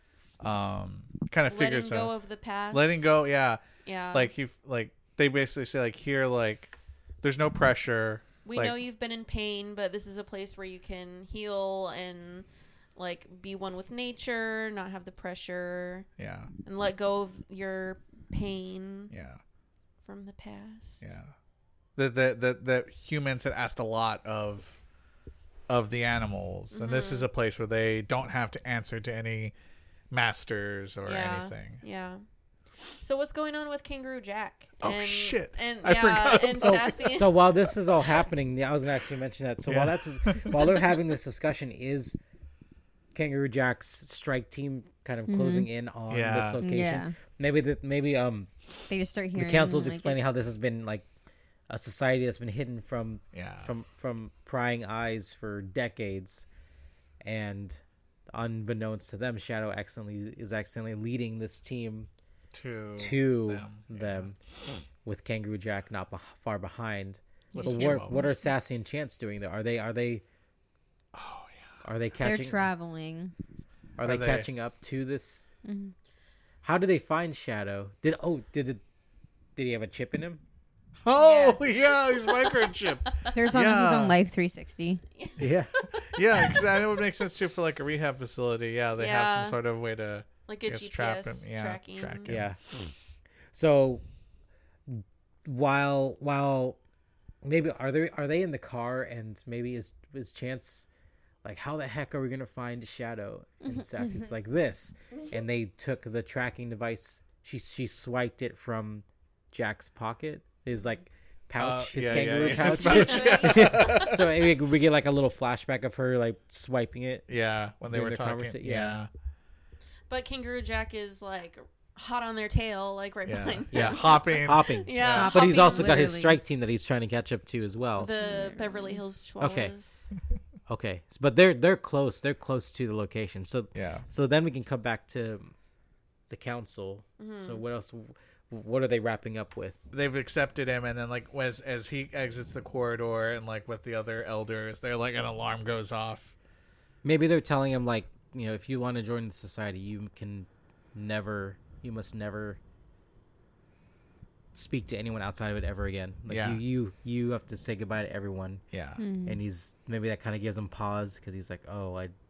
um, kind of Letting figures go out of the past. letting go. Yeah. Yeah. Like he, like they basically say like here, like there's no pressure. we like, know you've been in pain, but this is a place where you can heal and like be one with nature, not have the pressure, Yeah. and let go of your pain Yeah. from the past. Yeah. That that that that humans had asked a lot of of the animals. And this is Mm-hmm. a place where they don't have to answer to any masters or yeah. anything. Yeah. So what's going on with Kangaroo Jack? Oh, shit. And I yeah, forgot and So, Sassy. so while this is all happening, I was gonna actually mention that. So while Yeah. that's while they're having this discussion, is Kangaroo Jack's strike team kind of closing in on Yeah. this location? Yeah. Maybe that maybe um They just start hearing the council's like, explaining how this has been like a society that's been hidden from Yeah. from from prying eyes for decades, and unbeknownst to them, Shadow accidentally is accidentally leading this team To to them, them, with Kangaroo Jack not beh far behind. Which but is what, trouble. what are Sassy and Chance doing there? Are they are they Oh, are they They're catching traveling. are they Are they- catching up to this? Mm-hmm. How do they find Shadow? Did oh did it, did he have a chip in him? Oh yeah, he's microchip. There's on Yeah. he's on Life 360. Yeah. yeah, 'cause I know it would make sense too for like a rehab facility. Yeah, they have Yeah. some sort of way to like a Yes, GPS trap him. Yeah, tracking. track him. Yeah. So while while maybe are they are they in the car and maybe is is Chance like how the heck are we gonna find Shadow? And Sassy's like this, and they took the tracking device. She she swiped it from Jack's pocket. His like pouch, Uh, his yeah, yeah, kangaroo yeah, his pouch. so maybe we get like a little flashback of her like swiping it. Yeah, when they During were their talking. conversa- yeah. yeah. But Kangaroo Jack is like hot on their tail, like right Yeah. behind. Yeah. Hopping. Hopping. Yeah. But he's Hopping, also got his literally. strike team that he's trying to catch up to as well. The Beverly Hills Chihuahuas. Okay. okay. S- But they're they're close. They're close to the location. So Yeah. so then we can come back to the council. So what else what are they wrapping up with? They've accepted him, and then like as as he exits the corridor, and like with the other elders, they're like an alarm goes off. Maybe they're telling him like, you know, if you want to join the society, you can never you must never speak to anyone outside of it ever again. Like Yeah. you you you have to say goodbye to everyone. Yeah. Hmm. And he's maybe that kind of gives him pause cuz he's like, "Oh, I